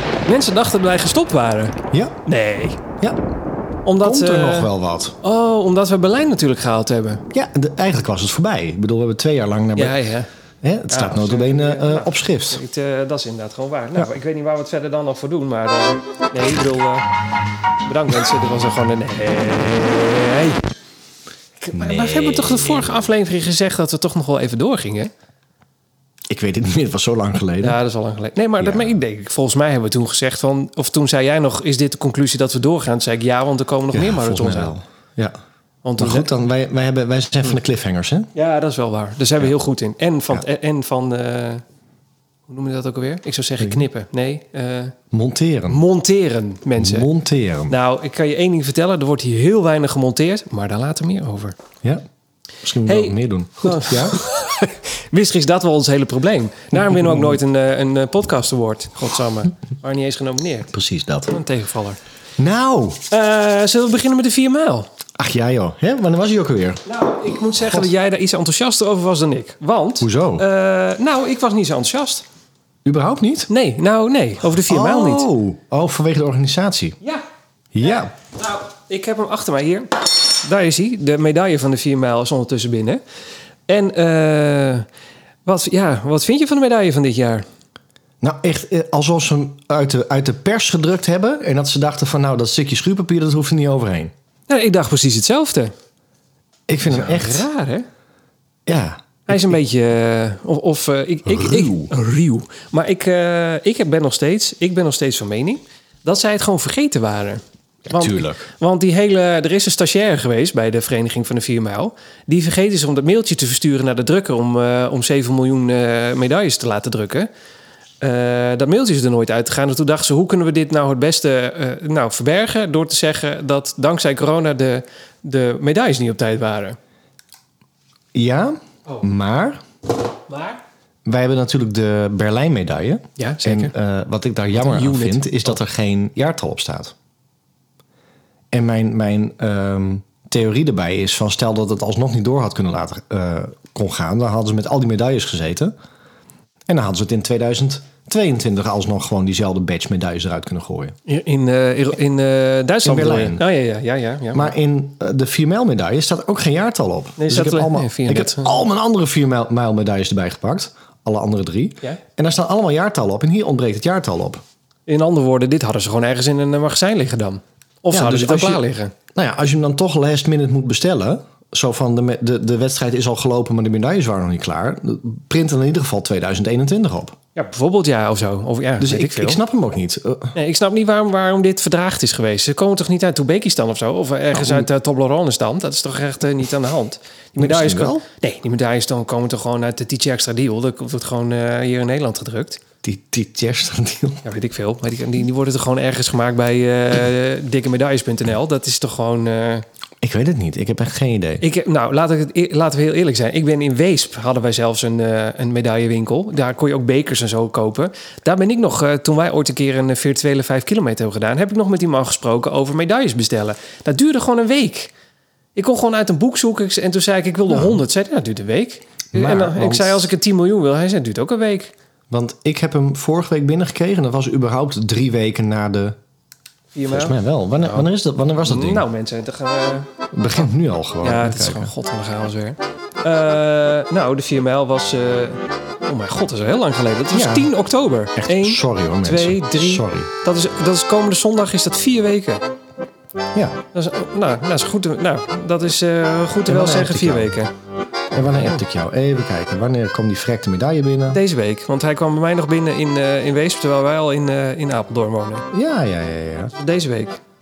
Mensen dachten dat wij gestopt waren. Ja, Nee. ja. Omdat, Komt er eh, nog wel wat? Oh, omdat we Berlijn natuurlijk gehaald hebben. Ja, de- eigenlijk was het voorbij. Ik bedoel, we hebben twee jaar lang naar... Ja, ja. Hè, het staat notabene eh op schrift. Ik, eh, dat is inderdaad gewoon waar. Nou, ik weet niet waar we het verder dan nog voor doen, maar... eh, nee, ik bedoel... eh, bedankt mensen, dit was er gewoon een... Nee. Ik- Maar, maar we hebben toch de vorige aflevering gezegd dat we toch nog wel even doorgingen? Ik weet het niet meer, het was zo lang geleden. Ja, dat is al lang geleden. Nee, maar dat Ja. meen ik denk ik. Volgens mij hebben we toen gezegd van... Of toen zei jij nog, is dit de conclusie dat we doorgaan? Toen zei ik ja, want er komen nog Ja, meer volgens marathons mij aan. wel. Ja. Want Maar toen goed, dan, wij, wij, hebben, wij zijn van de cliffhangers, hè? Ja, dat is wel waar. Daar zijn we heel goed in. En van, Ja. en van eh, hoe noem je dat ook alweer? Ik zou zeggen knippen. Nee, eh, Monteren. monteren, mensen. Monteren. nou, ik kan je één ding vertellen. Er wordt hier heel weinig gemonteerd, maar daar later meer over. Ja. Misschien moeten we Hey. dat meer doen. Goed, Nou. ja? Misschien is dat wel ons hele probleem. Daarom winnen we ook nooit een, eh, een eh, podcast award. Godsamme. Maar niet eens genomineerd. Precies dat. Een tegenvaller. Nou, Eh, zullen we beginnen met de 4 mijl? ach ja joh. Hè? Wanneer was hij ook alweer? Nou, ik moet zeggen dat jij daar iets enthousiaster over was dan ik. Want... Hoezo? eh, nou, ik was niet zo enthousiast. Überhaupt niet? Nee, nou nee. Over de 4 mijl niet. Oh. Oh, vanwege de organisatie. Ja, Ja. Nou, ik heb hem achter mij hier. Daar is hij. De medaille van de 4 mijl is ondertussen binnen. En eh, wat, ja, wat vind je van de medaille van dit jaar? Nou, echt eh, alsof ze hem uit de, uit de pers gedrukt hebben. En dat ze dachten van, nou, dat stukje schuurpapier, dat hoeft er niet overheen. Nou, ik dacht precies hetzelfde. Ik vind hem echt... Raar, hè? Ja. Hij is een beetje... eh, of of eh, ik, ik, Ruw. Ik, ruw. Maar ik, eh, ik, ben nog steeds, ik ben nog steeds van mening dat zij het gewoon vergeten waren. Want, tuurlijk. Want die hele, er is een stagiair geweest bij de Vereniging van de 4 Mijl. Die vergeten ze om dat mailtje te versturen naar de drukker... om, eh, om 7 miljoen eh, medailles te laten drukken. Eh, dat mailtje is er nooit uitgegaan. En toen dachten ze, hoe kunnen we dit nou het beste eh, nou, verbergen... door te zeggen dat dankzij corona de, de medailles niet op tijd waren. Ja, Oh. maar... Maar? Wij hebben natuurlijk de Berlijn-medaille. Ja, zeker. En eh, wat ik daar jammer aan unit. Oh. vind, is dat er geen jaartal op staat. En mijn, mijn ehm, theorie erbij is van... stel dat het alsnog niet door had kunnen laten eh, kon gaan... dan hadden ze met al die medailles gezeten. En dan hadden ze het in 2022 alsnog gewoon diezelfde badge medailles eruit kunnen gooien. In, eh, in eh, Duitsland In bedoel je? Berlijn. Oh, ja, ja, ja, ja, ja. Maar in eh, de 4 mijl medaille staat ook geen jaartal op. dus staat ik heb, er- allemaal, nee, eh. ik heb 34. al mijn andere 4 mijl, mijl medailles erbij gepakt. Alle andere drie. Ja. En daar staan allemaal jaartallen op. En hier ontbreekt het jaartal op. In andere woorden, dit hadden ze gewoon ergens in een eh, magazijn liggen dan. Of ze Ja, hadden dus ze het al als klaar je- liggen. Nou ja, als je hem dan toch last minute moet bestellen... zo van de, me- de, de wedstrijd is al gelopen, maar de medailles waren nog niet klaar... print dan in ieder geval 2021 op. Ja, bijvoorbeeld ja of zo. Of, ja, Dus weet ik, ik, veel. snap hem ook niet. Eh, Nee, ik snap niet waarom, waarom dit verdraagd is geweest. Ze komen toch niet uit Toebekistan of zo? Of ergens uit eh, Toblerone-stand? Dat is toch echt eh, niet aan de hand? Die medailles, misschien ko- nee, die medailles dan komen toch gewoon uit de Tietje Extra Deal? Dat wordt gewoon eh, hier in Nederland gedrukt. die die Chester deal. Ja, weet ik veel. Maar die, die, die worden er gewoon ergens gemaakt bij eh dikkemedailles.nl. Dat is toch gewoon... eh, Ik weet het niet. Ik heb echt geen idee. Ik, nou, laat ik het, eer- laten we heel eerlijk zijn. Ik ben in Weesp, hadden wij zelfs een, eh, een medaillewinkel. Daar kon je ook bekers en zo kopen. Daar ben ik nog, eh, toen wij ooit een keer een eh, virtuele 5 kilometer hebben gedaan... heb ik nog met die man gesproken over medailles bestellen. Dat duurde gewoon een week. Ik kon gewoon uit een boek zoeken en toen zei ik, ik wilde 100. Zei hij, nou, dat duurt een week. Maar, en dan, ik want- zei, als ik het 10 miljoen wil, hij zei, dat duurt ook een week. Want ik heb hem vorige week binnengekregen... en dat was überhaupt drie weken na de... Vier Volgens maanden. mij wel. Wanneer, wanneer, is dat, wanneer was dat ding? Nou mensen, dan gaan we... Het begint nu al gewoon. Ja, Even het is kijken. gewoon god van de chaos weer. Eh, nou, de 4 mijl was... eh, oh mijn god, dat is al heel lang geleden. Dat was Ja. 10 oktober. Echt, 1, sorry hoor mensen. 2, 3. Sorry. Dat is, dat is komende zondag is dat vier weken. Ja. Dat is, nou, nou, is goed, te- nou, dat is eh, goed te En wel wanneer zeggen, heb vier ik jou? weken. En wanneer heb ik jou? Even kijken. Wanneer kwam die vrekte medaille binnen? Deze week, want hij kwam bij mij nog binnen in, eh in Weesp... terwijl wij al in, eh, in Apeldoorn wonen. Ja, ja, ja, ja. Deze week.